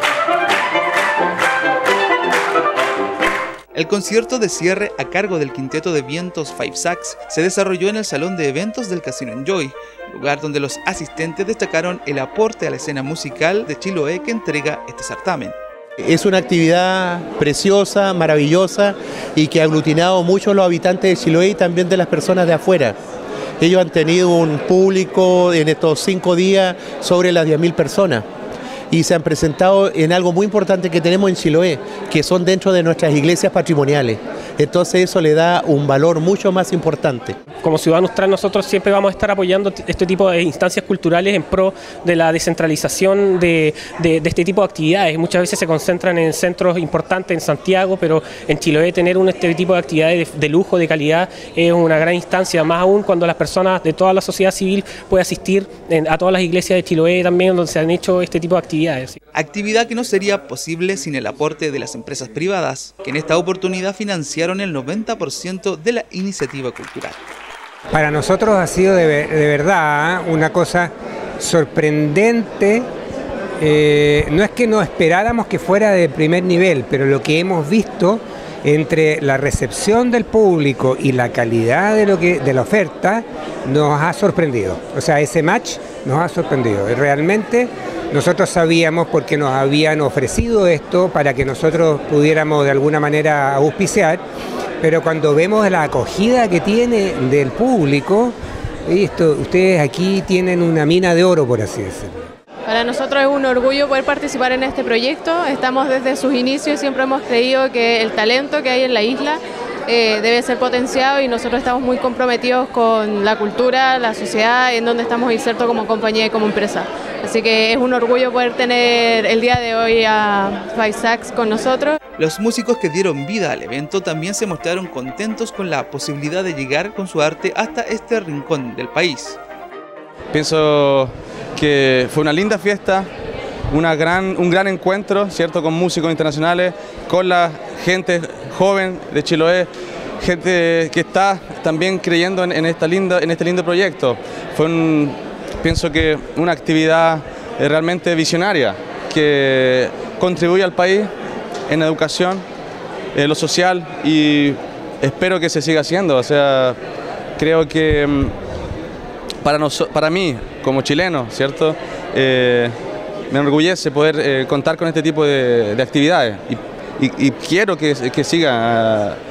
El concierto de cierre a cargo del quinteto de vientos Five Sacks se desarrolló en el salón de eventos del Casino Enjoy, lugar donde los asistentes destacaron el aporte a la escena musical de Chiloé que entrega este certamen. Es una actividad preciosa, maravillosa y que ha aglutinado mucho a los habitantes de Chiloé y también de las personas de afuera. Ellos han tenido un público en estos cinco días sobre las 10.000 personas y se han presentado en algo muy importante que tenemos en Chiloé, que son dentro de nuestras iglesias patrimoniales. Entonces eso le da un valor mucho más importante. Como ciudadanos trans nosotros siempre vamos a estar apoyando este tipo de instancias culturales en pro de la descentralización de, este tipo de actividades. Muchas veces se concentran en centros importantes en Santiago, pero en Chiloé tener un, este tipo de actividades de, lujo, de calidad, es una gran instancia, más aún cuando las personas de toda la sociedad civil pueden asistir a todas las iglesias de Chiloé también donde se han hecho este tipo de actividades. Actividad que no sería posible sin el aporte de las empresas privadas, que en esta oportunidad financiaron el 90% de la iniciativa cultural. Para nosotros ha sido de, verdad ¿eh? una cosa sorprendente. Eh, no es que no esperáramos que fuera de primer nivel, pero lo que hemos visto entre la recepción del público y la calidad de, lo que, de la oferta nos ha sorprendido. O sea, ese match nos ha sorprendido. Realmente nosotros sabíamos porque nos habían ofrecido esto para que nosotros pudiéramos de alguna manera auspiciar, pero cuando vemos la acogida que tiene del público, esto, ustedes aquí tienen una mina de oro, por así decirlo. Para nosotros es un orgullo poder participar en este proyecto. Estamos desde sus inicios siempre hemos creído que el talento que hay en la isla eh, debe ser potenciado y nosotros estamos muy comprometidos con la cultura, la sociedad, en donde estamos insertos como compañía y como empresa. Así que es un orgullo poder tener el día de hoy a Five con nosotros. Los músicos que dieron vida al evento también se mostraron contentos con la posibilidad de llegar con su arte hasta este rincón del país. Pienso que fue una linda fiesta, una gran, un gran encuentro, ¿cierto? Con músicos internacionales, con la gente joven de Chiloé, gente que está también creyendo en, esta linda, en este lindo proyecto. Fue un, pienso que una actividad eh, realmente visionaria que contribuye al país en educación, en lo social y espero que se siga haciendo. O sea, creo que mm, para, para mí, como chileno, ¿cierto? Eh, me enorgullece poder eh, contar con este tipo de, actividades y, quiero que, siga